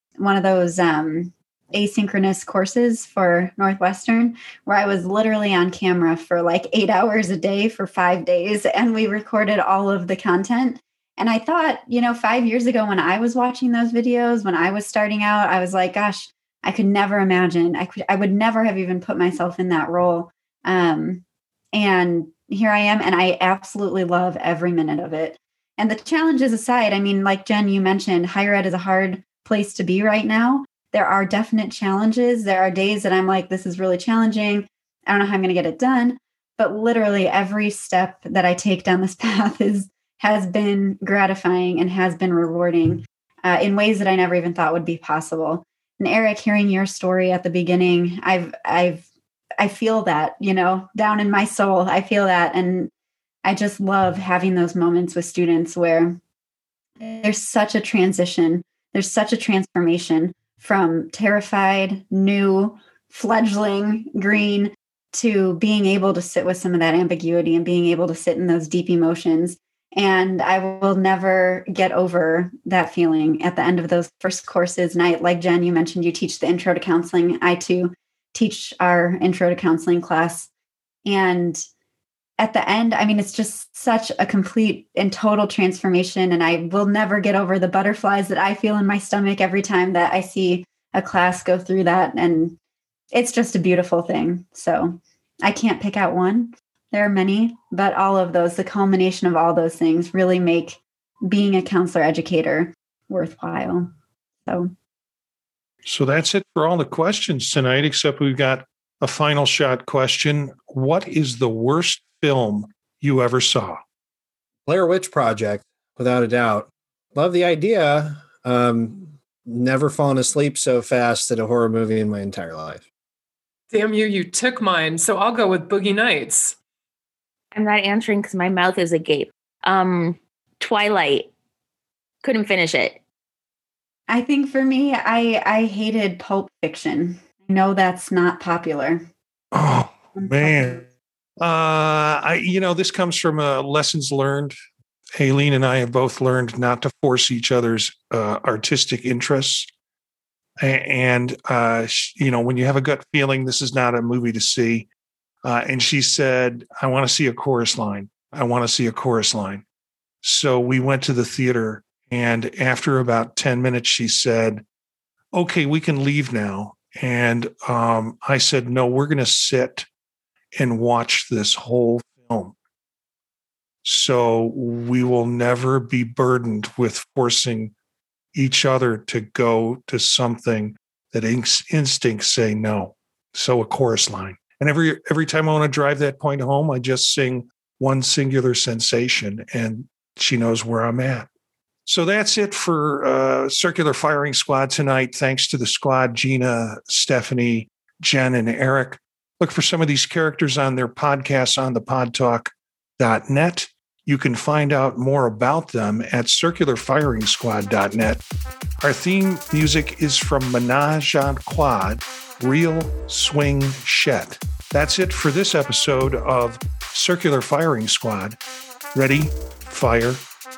one of those um, asynchronous courses for Northwestern where I was literally on camera for like eight hours a day for five days and we recorded all of the content. And I thought, you know, five years ago when I was watching those videos, when I was starting out, I was like, gosh, I could never imagine. I could I would never have even put myself in that role. Um, and here I am, and I absolutely love every minute of it. And the challenges aside, I mean, like Jen, you mentioned, higher ed is a hard place to be right now. There are definite challenges. There are days that I'm like, this is really challenging. I don't know how I'm going to get it done. But literally every step that I take down this path is has been gratifying and has been rewarding uh, in ways that I never even thought would be possible and Eric, hearing your story at the beginning, I've I've I feel that, you know, down in my soul. I feel that. And I just love having those moments with students where there's such a transition, there's such a transformation from terrified, new, fledgling green to being able to sit with some of that ambiguity and being able to sit in those deep emotions and I will never get over that feeling at the end of those first courses. And I, like Jen, you mentioned you teach the intro to counseling. I too teach our intro to counseling class. And at the end, I mean, it's just such a complete and total transformation. And I will never get over the butterflies that I feel in my stomach every time that I see a class go through that. And it's just a beautiful thing. So I can't pick out one, There are many, but all of those, the culmination of all those things really make being a counselor educator worthwhile. So So that's it for all the questions tonight, except we've got a final shot question. What is the worst film you ever saw? Blair Witch Project, without a doubt. Love the idea. Um, never fallen asleep so fast at a horror movie in my entire life. Damn you, you took mine. So I'll go with Boogie Nights. I'm not answering because my mouth is agape. Um, Twilight. Couldn't finish it. I think for me, I I hated Pulp Fiction. I know that's not popular. Oh man. Uh I you know, this comes from uh, lessons learned. Aileen and I have both learned not to force each other's uh, artistic interests. And uh, you know, when you have a gut feeling this is not a movie to see, uh, and she said, "I want to see a chorus line. I want to see a chorus line." So we went to the theater, and after about ten minutes, she said, "Okay, we can leave now." And um, I said, "No, we're going to sit and watch this whole film." So we will never be burdened with forcing each other to go to something that instincts say no. So a chorus line. And every every time I want to drive that point home, I just sing one singular sensation and she knows where I'm at. So that's it for uh, Circular Firing Squad tonight. Thanks to the squad, Gina, Stephanie, Jen, and Eric. Look for some of these characters on their podcasts on the podtalk.net. You can find out more about them at circularfiringsquad.net. Our theme music is from Menage a Quad, Real Swing Shet. That's it for this episode of Circular Firing Squad. Ready, fire,